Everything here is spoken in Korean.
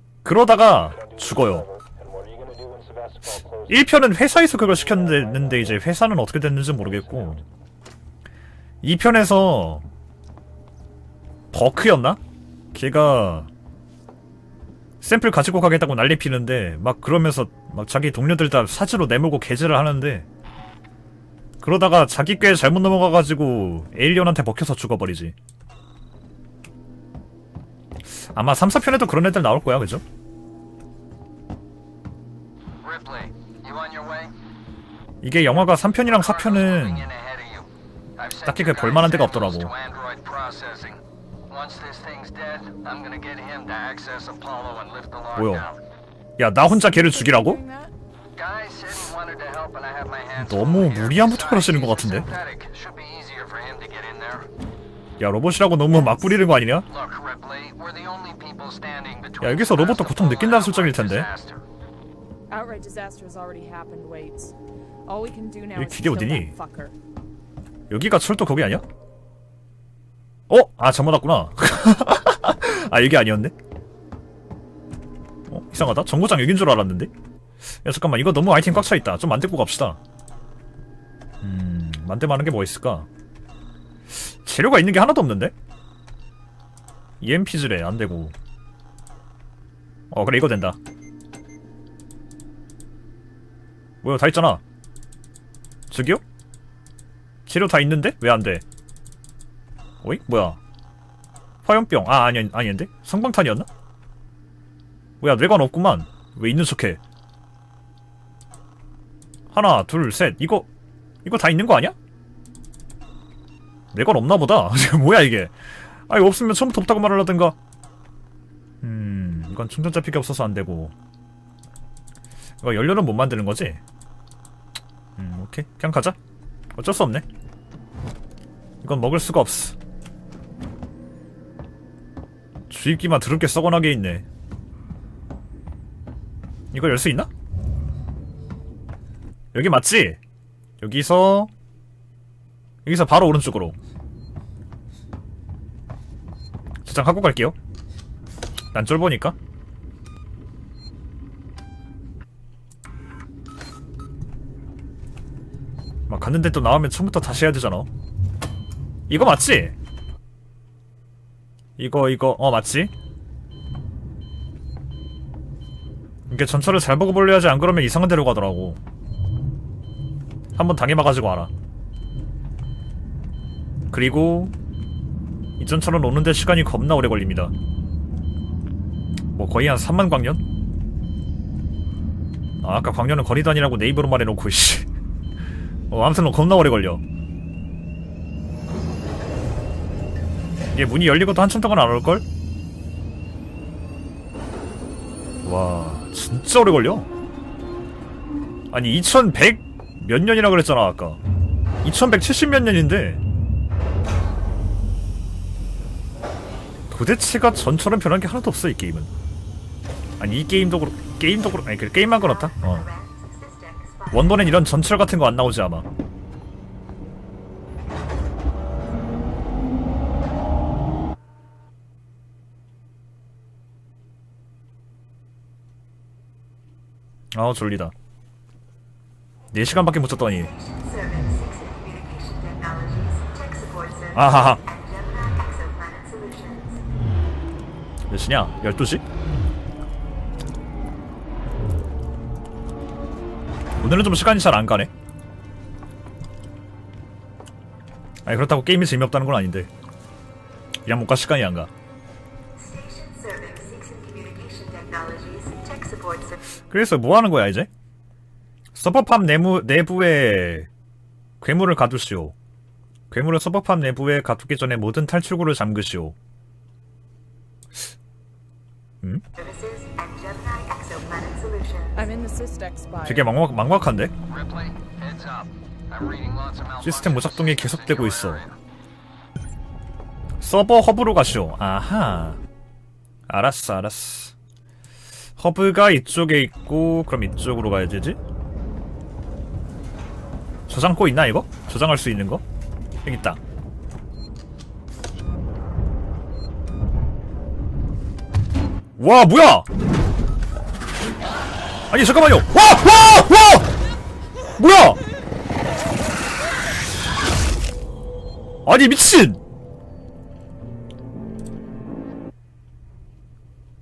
그러다가 죽어요 forever, And what are you gonna do when Sevastopol closes? 1편은 회사에서 그걸 시켰는데 이제 회사는 어떻게 됐는지 모르겠고 2편에서 버크였나? 걔가 샘플 가지고 가겠다고 난리 피는데 막 그러면서 막 자기 동료들 다 사지로 내몰고 개질을 하는데 그러다가 자기 꽤 잘못 넘어가가지고 에일리언한테 먹혀서 죽어버리지 아마 3, 4편에도 그런 애들 나올 거야 그죠? 이게 영화가 3편이랑 4편은 Moving in ahead of you. I've sent 딱히 그 볼만한 데가 없더라고. 뭐야? 야 나 혼자 걔를 죽이라고? 너무. 무리한 부탁을 하시는 것 같은데? 야 로봇이라고 너무 막 부리는 거 아니냐? 야, 여기서 로봇도 고통 느낀다는 술정일 텐데. Outright disaster has already happened, Waits. All we can do now 여기 is 길이 kill 어디니? that fucker. 여기가 철도 거기 아니야? 어? 아 잘못 왔구나 아 여기 아니었네? 어? 이상하다 정거장 여긴 줄 알았는데? 야 잠깐만 이거 너무 아이템 꽉 차있다 좀 만들고 갑시다 음... 만들만한 게 뭐 있을까? 재료가 있는 게 하나도 없는데? EMP즈래 안되고 어 그래 이거 된다 뭐야 다 있잖아 저기요? 재료 다 있는데? 왜 안 돼? 어이? 뭐야? 화염병. 아, 아니, 아니었는데? 성방탄이었나? 뭐야, 뇌관 없구만. 왜 있는 척해? 하나, 둘, 셋. 이거, 이거 다 있는 거 아니야? 뇌관 없나 보다. 뭐야, 이게. 아, 이거 없으면 처음부터 없다고 말을 하든가. 음, 이건 충전 잡히기 없어서 안 되고. 이거 연료는 못 만드는 거지? 음, 오케이. 그냥 가자. 어쩔 수 없네. 이건 먹을 수가 없어. 주입기만 더럽게 썩어나게 있네. 이거 열 수 있나? 여기 맞지? 여기서 여기서 바로 오른쪽으로 저장 하고 갈게요. 난 쫄보니까. 갔는데 또 나오면 처음부터 다시 해야 되잖아. 이거 맞지? 이거 이거 어 맞지? 이게 전철을 잘 보고 볼려야지 안 그러면 이상한 데로 가더라고. 한번 당해봐가지고 알아. 그리고 이 전철은 오는데 시간이 겁나 오래 걸립니다. 뭐 거의 한 3만 광년? 아, 아까 광년은 거리 단위라고 네이버로 말해놓고 씨. 어 아무튼 뭐 겁나 오래 걸려. 이게 문이 열리고도 한참 동안 안 올걸? 와 진짜 오래 걸려? 아니 2100 몇 년이라 그랬잖아 아까. 2170 몇 년인데. 도대체가 전처럼 변한 게 하나도 없어 이 게임은. 아니 이 게임도 그렇 게임도 그렇 아니 그 게임만 그렇다? 어 원본엔 이런 전철 같은 거 안 나오지 아마 아우 졸리다 4시간밖에 못 잤더니 아하하. 몇 시냐? 12시? 오늘은 좀 시간이 잘 안 가네. 아니 그렇다고 게임이 재미없다는 건 아닌데 그냥 뭔가 시간이 안 가. Station serving Six Communication Technologies, Tech Support Service. 그래서 뭐 하는 거야 이제? 서버팜 내부, 내부에 괴물을 가두시오. 괴물을 서버팜 내부에 가두기 전에 모든 탈출구를 잠그시오. Services 되게 막막, 막막한데? Ripley, heads up. I'm reading lots of malfunctions. 시스템 모작동이 계속되고 in 있어. 서버 허브로 가시오. 아하. 알았어, 알았어. 허브가 이쪽에 있고, 그럼 이쪽으로 가야 되지? 저장고 있나, 이거? 저장할 수 있는 거? 여기 있다. 와, 뭐야! 아니, 잠깐만요! 와! 와! 와! 뭐야! 아니, 미친!